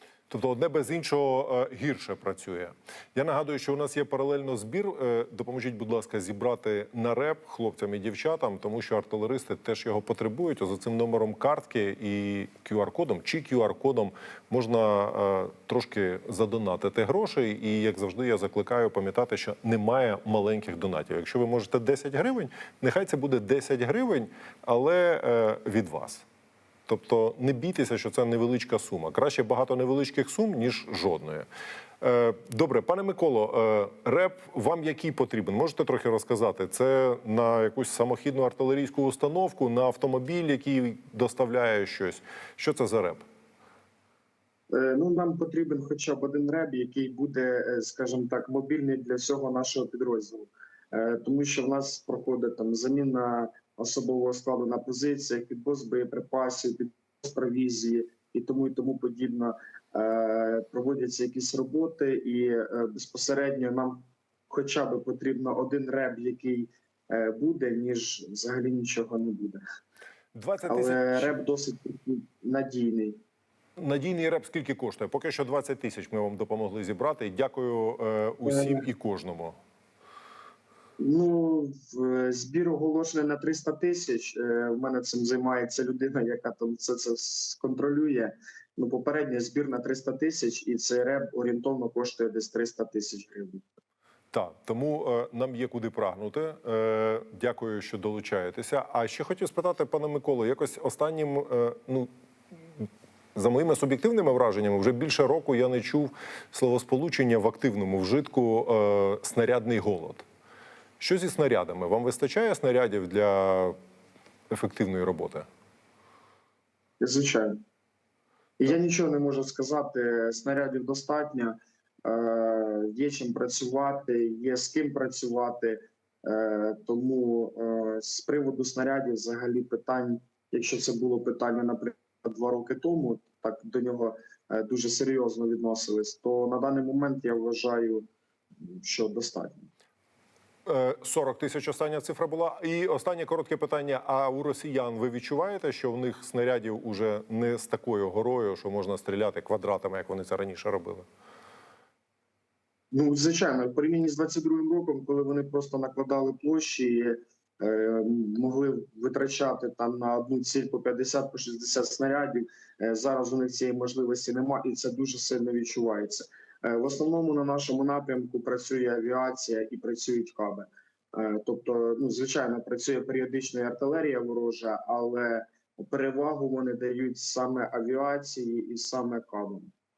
Тобто одне без іншого е, гірше працює. Я нагадую, що у нас є паралельно збір. Е, Допоможіть, будь ласка, зібрати на реп хлопцям і дівчатам, тому що артилеристи теж його потребують. О, За цим номером картки і QR-кодом чи QR-кодом можна е, трошки задонатити грошей. І як завжди, я закликаю пам'ятати, що немає маленьких донатів. Якщо ви можете 10 гривень, нехай це буде 10 гривень, але від вас. Тобто не бійтеся, що це невеличка сума. Краще багато невеличких сум, ніж жодної. Е, Добре, пане Миколо, е, реп вам який потрібен? Можете трохи розказати? Це на якусь самохідну артилерійську установку, на автомобіль, який доставляє щось. Що це за реп? Е, Ну, нам потрібен хоча б один реб, який буде, скажімо так, мобільний для всього нашого підрозділу, тому що в нас проходить там заміна особового складу на позиціях, підвоз боєприпасів, підвоз провізії і тому і тому подібне. Е, Проводяться якісь роботи, і е, безпосередньо нам хоча б потрібно один реб, який е, буде, ніж взагалі нічого не буде. 20 Але тисяч. реб досить надійний. Надійний реп скільки коштує? Поки що 20 тисяч ми вам допомогли зібрати. Дякую усім і кожному. Ну, в- збір оголошений на 300 тисяч. Е, У мене цим займається людина, яка там це, це контролює. Ну, попередній збір на 300 тисяч, і цей реп орієнтовно коштує десь 300 тисяч гривень. Так, тому е, нам є куди прагнути. Е, дякую, що долучаєтеся. А ще хотів спитати, пане Миколо, якось останнім, е, ну за моїми суб'єктивними враженнями, вже більше року я не чув словосполучення в активному вжитку е, снарядний голод. Що зі снарядами? Вам вистачає снарядів для ефективної роботи? Звичайно. Я нічого не можу сказати. Снарядів достатньо, е, є чим працювати, є з ким працювати. Е, тому е, з приводу снарядів, взагалі, питань, якщо це було питання, наприклад, два роки тому, так до нього дуже серйозно відносились, то на даний момент я вважаю, що достатньо. Е, 40 тисяч остання цифра була. І останнє коротке питання: а у росіян ви відчуваєте, що в них снарядів уже не з такою горою, що можна стріляти квадратами, як вони це раніше робили? Ну, звичайно, в порівнянні з 22-м роком, коли вони просто накладали площі, і, е, могли витрачати там на одну ціль по 50 по 60 снарядів. Е, зараз у них цієї можливості немає, і це дуже сильно відчувається. Е, в основному на нашому напрямку працює авіація і працюють каби. Е, тобто, ну звичайно, працює періодично і артилерія ворожа, але перевагу вони дають саме авіації і саме кабам.